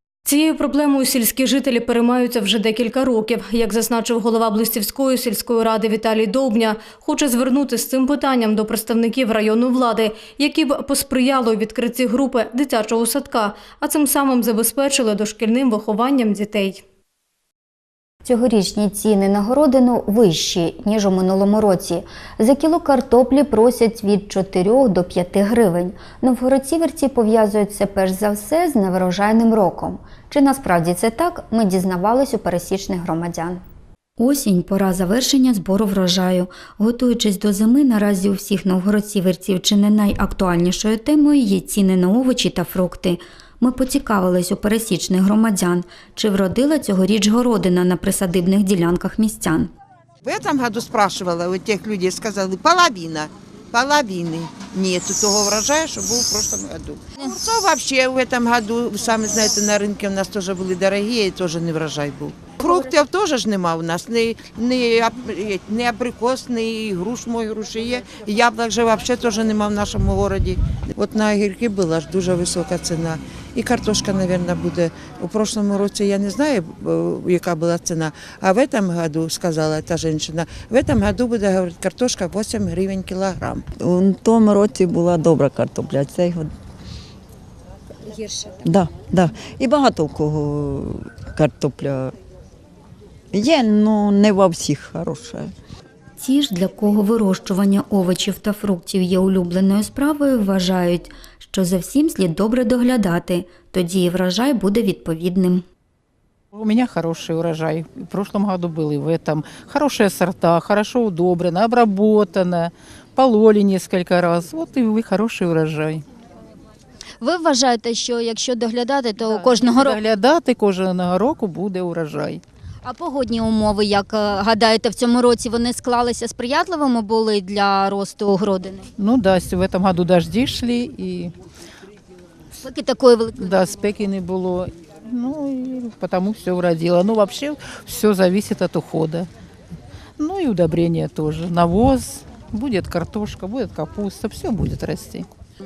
Цією проблемою сільські жителі переймаються вже декілька років. Як зазначив голова Блистівської сільської ради Віталій Довбня, хоче звернути з цим питанням до представників районної влади, які б посприяли відкритті групи дитячого садка, а цим самим забезпечили дошкільним вихованням дітей. Цьогорічні ціни на городину вищі, ніж у минулому році. За кіло картоплі просять від 4 до 5 гривень. Новгородціверці пов'язують це перш за все з неврожайним роком. Чи насправді це так, ми дізнавались у пересічних громадян. Осінь пора завершення збору врожаю. Готуючись до зими, наразі у всіх новгородціверців чи не найактуальнішою темою є ціни на овочі та фрукти. Ми поцікавились у пересічних громадян, чи вродила цьогоріч городина на присадибних ділянках містян. В этом году спрашивала у тех людей, сказали, половина половины нету того урожая, что был в прошлом году. Огурцов вообще в этом году, вы сами знаете, на рынке у нас тоже были дорогие, и тоже не урожай был. Фруктів теж ж нема у нас, ні, ні, ні абрикос, ні груш, мої груші є. Яблук же взагалі теж нема в нашому місті. От на огірки була ж дуже висока ціна. І картошка, мабуть, буде. У прошлому році я не знаю, е, яка була ціна. А в этом году, сказала та жінка, в этом году буде говорить, картошка 8 гривень кілограм. У тому році була добра картопля, цей год. Гірше. Да, да. І багато у кого картопля Є, ну не во всіх хороша. Ті ж, для кого вирощування овочів та фруктів є улюбленою справою, вважають, що за всім слід добре доглядати, тоді і врожай буде відповідним. У мене хороший урожай. В прошлом году були и в этом. Хорошие сорта, хорошо удобрена, обработана, пололи несколько разів. От і вы хороший урожай. Ви вважаєте, що якщо доглядати, то кожного року Доглядати кожного року буде урожай. А погодні умови, як е, гадаєте, в цьому році вони склалися сприятливими були для росту огородини? Ну да, в этом году дожди шли и Поки такої великої. да, спеки не було. Ну и потому все уродило. Ну вообще все зависит от ухода. Ну и удобрения тоже. Навоз, будет картошка, будет капуста, все будет расти.